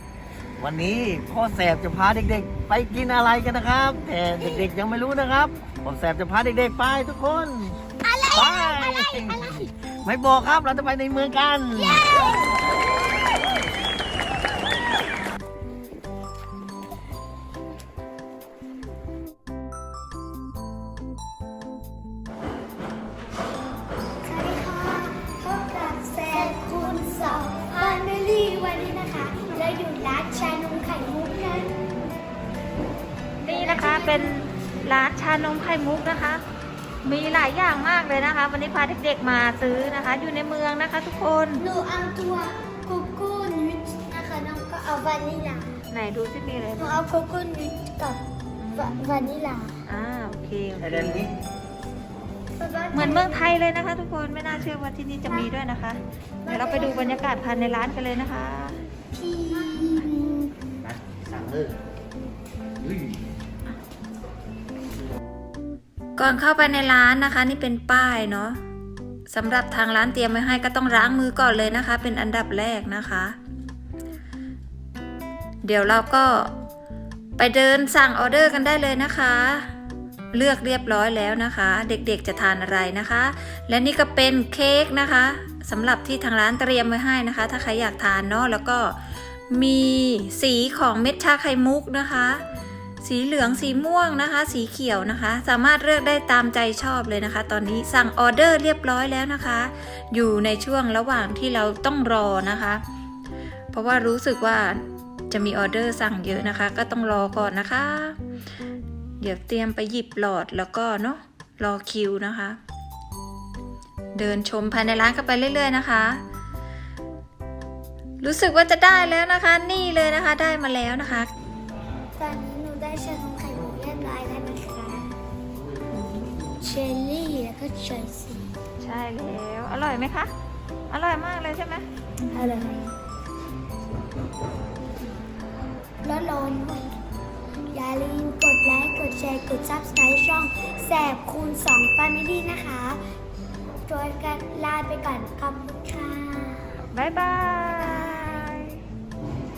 วันนี้พ่อแสบจะพาเด็กๆ ไปกินอะไรกันนะครับ แต่เด็กๆยังไม่รู้นะครับพ่อแสบจะพาเด็กๆไปทุกคนไปไม่บอกครับเราจะไปในเมืองกัน นี่นะคะ เป็นร้านชานมไข่มุกนะคะ มีหลายอย่างมากเลยนะคะ วันนี้พาเด็กๆมาซื้อนะคะ อยู่ในเมืองนะคะ ทุกคนหนูเอาตัวโกโก้นิชนะคะน้องก็เอาวานิลาไหนดูสิมีอะไรหนูบ้างเอาโกโก้นิชกับวาวานิลาอ่าโอเคไอเดนนี้เหมือนเมืองไทยเลยนะคะ ทุกคนไม่น่าเชื่อว่าที่นี่จะมีด้วยนะคะ เดี๋ยวเราไปดูบรรยากาศภายในร้านกันเลยนะคะที่ นะสั่งเลยอุ้ย ก่อนเข้าไปในร้านนะคะ นี่เป็นป้ายเนาะสำหรับทางร้านเตรียมไว้ให้ก็ต้องล้างมือก่อนเลยนะคะ เป็นอันดับแรกนะคะ เดี๋ยวเราก็ไปเดินสั่งออเดอร์กันได้เลยนะคะ เลือกเรียบร้อยแล้วนะคะ เด็กๆจะทานอะไรนะคะ และนี่ก็เป็นเค้กนะคะสำหรับที่ทางร้านเตรียมไว้ให้นะคะ ถ้าใครอยากทานเนาะแล้วก็มีสีของเม็ดชาไข่มุกนะคะ สีเหลืองสีม่วงนะคะ สีเขียวนะคะ สามารถเลือกได้ตามใจชอบเลยนะคะ ตอนนี้สั่งออเดอร์เรียบร้อยแล้วนะคะ อยู่ในช่วงระหว่างที่เราต้องรอนะคะ เพราะว่ารู้สึกว่าจะมีออเดอร์สั่งเยอะนะคะ ก็ต้องรอก่อนนะคะ เดี๋ยวเตรียมไปหยิบหลอดแล้วก็เนาะรอคิวนะคะ เดินชมภายในร้านกันไปเรื่อย ๆ นะคะรู้สึกว่าจะได้แล้วนะคะ นี่เลยนะคะ ได้มาแล้วนะคะตอนนี้ ได้ชานมไข่มุกเรียบร้อยแล้วนะคะเชลลี่แล้วก็เชยซีใช่แล้วอร่อยไหมคะ อร่อยมากเลยใช่ไหมอะไรแล้วร้อนด้วยอย่าลืมกดไลค์กดแชร์กด subscribe ช่องแสบคูณ2 Family นะคะโดยกันลาไปก่อนขอบคุณค่ะ บ๊ายบาย